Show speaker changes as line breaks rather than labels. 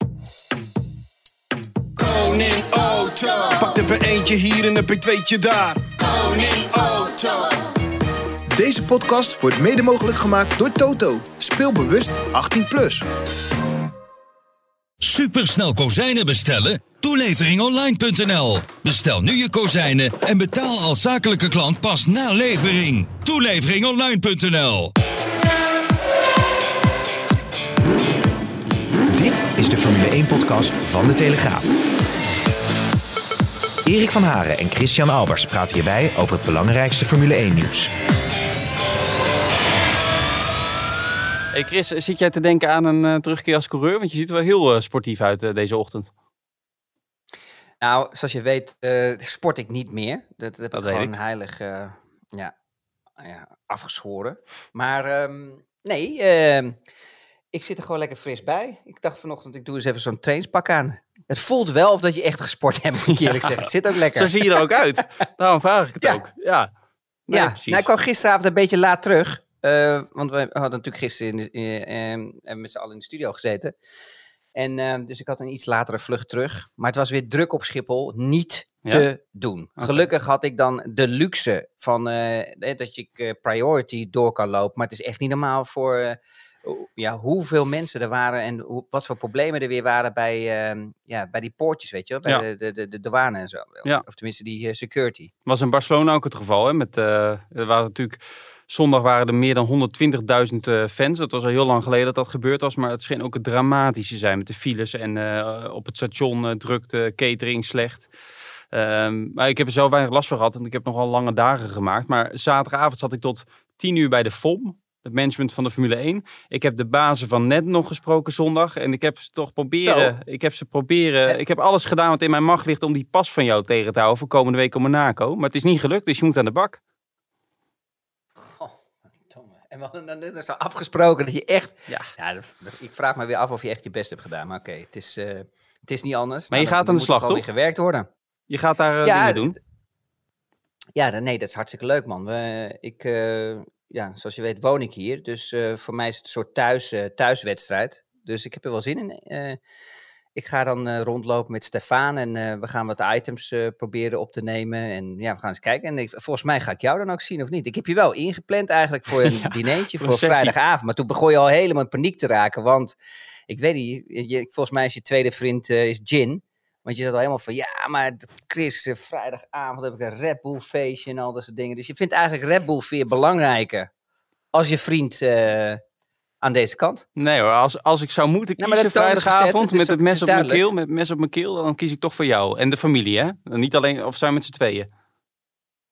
Koning Auto. Pak er eentje hier en heb ik tweetje daar. Koning Auto.
Deze podcast wordt mede mogelijk gemaakt door Toto. Speel bewust 18+. Plus.
Supersnel kozijnen bestellen? Toeleveringonline.nl. Bestel nu je kozijnen en betaal als zakelijke klant pas na levering. Toeleveringonline.nl.
Dit is de Formule 1-podcast van De Telegraaf. Erik van Haren en Christian Albers praten hierbij over het belangrijkste Formule 1-nieuws.
Hey Chris, zit jij te denken aan een uh, terugkeer als coureur? Want je ziet er wel heel uh, sportief uit uh, deze ochtend.
Nou, zoals je weet, sport ik niet meer. Dat, dat heb dat ik gewoon ik. heilig ja, ja, afgeschoren. Maar um, nee, ehm, ik zit er gewoon lekker fris bij. Ik dacht vanochtend, ik doe eens even zo'n trainspak aan. Het voelt wel of dat je echt gesport hebt, moet ik eerlijk zeggen. Het zit ook lekker.
Zo zie je er ook uit. Daarom vraag ik het
ja.
ook. Ja,
nee, ja. Nou, ik kwam gisteravond een beetje laat terug. Uh, want we hadden natuurlijk gisteren in, in, in, met z'n allen in de studio gezeten. En uh, dus ik had een iets latere vlucht terug. Maar het was weer druk op Schiphol. Niet ja? te doen. Okay. Gelukkig had ik dan de luxe van uh, dat je priority door kan lopen. Maar het is echt niet normaal voor ja, hoeveel mensen er waren en hoe, wat voor problemen er weer waren bij, uh, ja, bij die poortjes, weet je wel, bij ja. de, de, de, de, douane en zo.
Ja.
Of tenminste die uh, security.
Was in Barcelona ook het geval, hè? Met, uh, er waren natuurlijk, zondag waren er meer dan 120.000 fans. Dat was al heel lang geleden dat dat gebeurd was, maar het scheen ook het dramatische zijn met de files en op het station drukte, catering slecht. Um, maar ik heb er zelf weinig last van gehad en ik heb nogal lange dagen gemaakt. Maar zaterdagavond zat ik tot 10 uur bij de FOM het management van de Formule 1. Ik heb de bazen van net nog gesproken zondag. En ik heb ze toch proberen. Zo. Ik heb ze proberen. Ja. Ik heb alles gedaan wat in mijn macht ligt om die pas van jou tegen te houden voor komende week op Monaco. Maar het is niet gelukt, dus je moet aan de bak.
Goh, en we hadden dan net zo afgesproken dat je echt.
Ja.
ja ik vraag me weer af of je echt je best hebt gedaan. Maar oké, okay, het, is, uh, het is niet anders.
Maar je
nou,
gaat aan de slag, toch?
weer gewerkt worden.
Je gaat daar uh, ja, dingen doen.
Ja, nee, dat is hartstikke leuk, man. We, ik, uh, ja, zoals je weet woon ik hier. Dus voor mij is het een soort thuis, thuiswedstrijd. Dus ik heb er wel zin in. Ik ga dan rondlopen met Stefan en we gaan wat items proberen op te nemen. En ja, we gaan eens kijken. En ik, volgens mij ga ik jou dan ook zien of niet. Ik heb je wel ingepland eigenlijk voor een ja, dinertje voor, vrijdagavond. Maar toen begon je al helemaal in paniek te raken. Want ik weet niet, je, volgens mij is je tweede vriend is Gin. Want je zat al helemaal van, ja, maar Chris, vrijdagavond heb ik een Red Bull feestje en al dat soort dingen. Dus je vindt eigenlijk Red Bull veel belangrijker als je vriend aan deze kant.
Nee hoor, als, als ik zou moeten kiezen nou, vrijdagavond met het mes op mijn keel, met mes op mijn keel, dan kies ik toch voor jou. En de familie, hè? Niet alleen, of zijn met z'n tweeën?